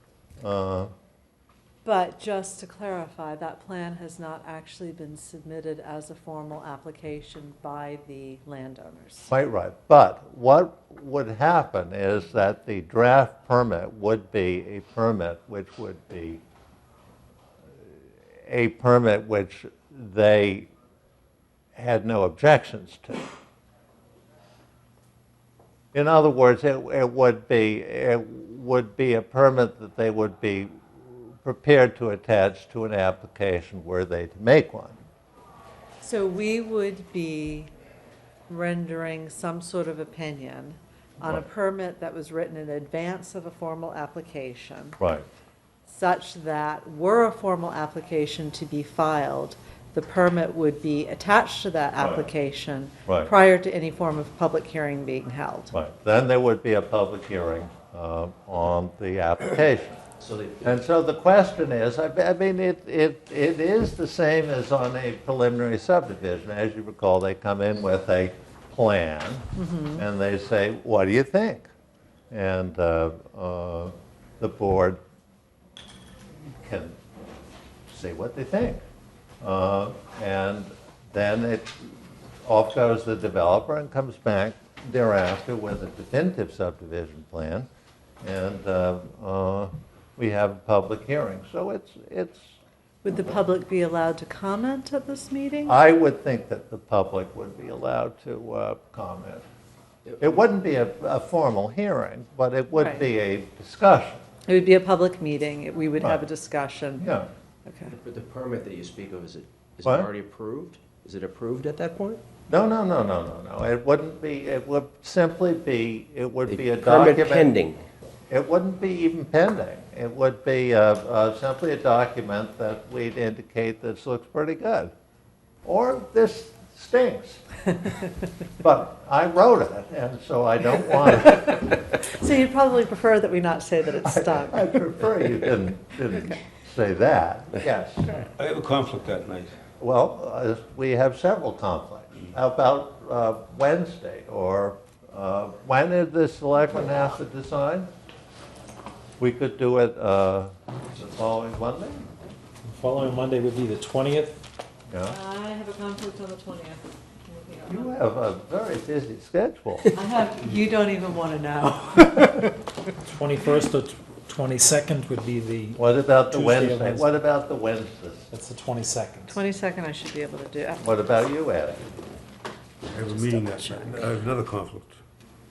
But just to clarify, that plan has not actually been submitted as a formal application by the landowners. Quite right. But what would happen is that the draft permit would be a permit which would be a permit which they had no objections to. In other words, it, it would be, it would be a permit that they would be prepared to attach to an application were they to make one. So we would be rendering some sort of opinion on a Right. permit that was written in advance of a formal application, Right. such that were a formal application to be filed, the permit would be attached to that application Right. prior to any form of public hearing being held. Right, then there would be a public hearing uh, on the application. So they, And so the question is, I I mean, it, it, it is the same as on a preliminary subdivision. As you recall, they come in with a plan, Mm-hmm. and they say, what do you think? And uh, uh, the board can say what they think. Uh, And then it, off goes the developer and comes back thereafter with a definitive subdivision plan, and uh, uh, we have a public hearing. So it's, it's, Would the public be allowed to comment at this meeting? I would think that the public would be allowed to uh, comment. It wouldn't be a a formal hearing, but it would Right. be a discussion, It would be a public meeting, It- we would have a Right. discussion. yeah. Okay. but the permit that you speak of, is it, is it What? already approved? Is it approved at that point? No, no, no, no, no, no. It wouldn't be, it would simply be, it would be a document. Permit pending. It wouldn't be even pending. It would be uh, uh, simply a document that we'd indicate this looks pretty good, or this stinks. But I wrote it, and so I don't want, to- So you'd probably prefer that we not say that it's I stuck. prefer you didn't, didn't say that, yes. I have a conflict that night. Well, uh, we have several conflicts. How about uh, Wednesday, or uh, when did the selectmen have to decide? We could do it uh, the following Monday? Following Monday would be the 20th. Yeah. I have a conflict on the 20th. You have a very busy schedule. I have, you don't even want to know. 21st or 22nd would be the, What about the Tuesday or Wednesday? Wednesday. What about the Wednesday? that's the 22nd. 22nd I should be able to do. What about you, Ed? I have a meeting that night. I have another conflict.